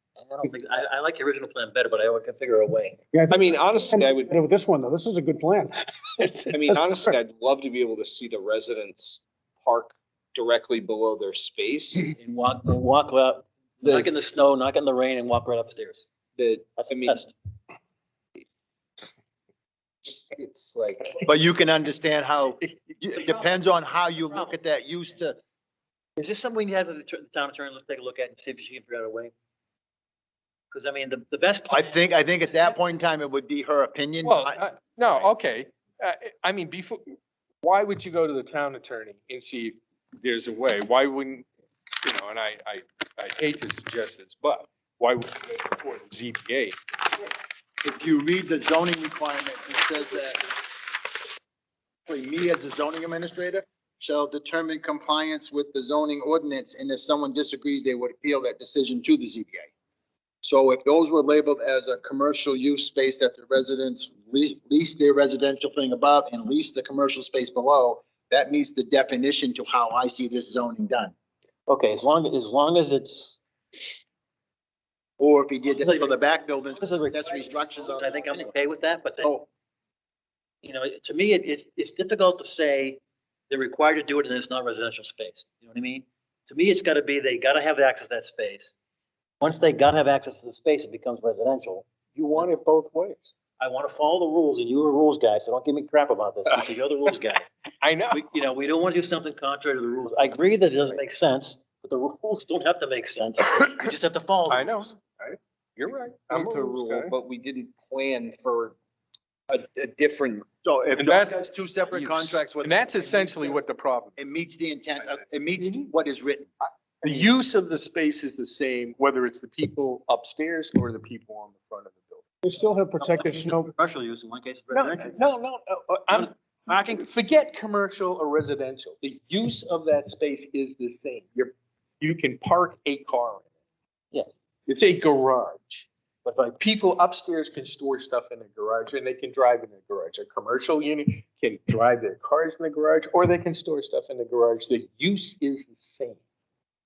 I don't think, I, I like the original plan better, but I can figure a way. Yeah, I mean, honestly, I would, With this one though, this is a good plan. I mean, honestly, I'd love to be able to see the residents park directly below their space. And walk, and walk up, knock in the snow, knock in the rain and walk right upstairs. That, That's I the mean, best. it's like, But you can understand how, it depends on how you look at that used to. Is this something you had to the tr- the town attorney, let's take a look at and see if she can figure out a way? Because I mean, the, the best. I plan- think, I think at that point in time, it would be her opinion. Well, I- uh, no, okay. Uh, I mean, before, why would you go to the town attorney and see if there's a way? Why wouldn't, you know, and I, I, I hate to suggest this, but why would you go before the ZBA? If you read the zoning requirements, it says that for me as a zoning administrator, shall determine compliance with the zoning ordinance, and if someone disagrees, they would appeal that decision to the ZBA. So if those were labeled as a commercial use space that the residents le- lease their residential thing above and lease the commercial space below, that meets the definition to how I see this zoning done. Okay, as long, as long as it's. Or if he did this for the back buildings, Because of the- accessory structures on. I think I'm okay with that, but. the- Oh, you know, it- to me, it, it's, it's difficult to say they're required to do it and it's not residential space. You know what I mean? To me, it's gotta be, they gotta have access to that space. Once they gotta have access to the space, it becomes residential. You want it both ways. I wanna follow the rules and you're a rules guy, so don't give me crap about this because you're the rules guy. I know. We, you know, we don't wanna do something contrary to the rules. I agree that it doesn't make sense, but the rules don't have to make sense. You just have to follow. them. I know. I- You're right. I'm to a rules rule, guy. but we didn't plan for a, a different. So if Doug And that's- has two separate Use. contracts with. And that's it meets essentially the- what the problem. It meets the intent, of- it meets what is written. The use of the space is the same, whether it's the people upstairs or the people on the front of the building. They still have protected snow. Commercial use in one case is No, residential. no, no, uh, uh, I'm, parking, forget commercial or residential. The use of that space is the same. You're, you can park a car. in it. Yes. It's a garage. But like, People upstairs can store stuff in the garage and they can drive in the garage. A commercial unit can drive their cars in the garage or they can store stuff in the garage. The use is the same.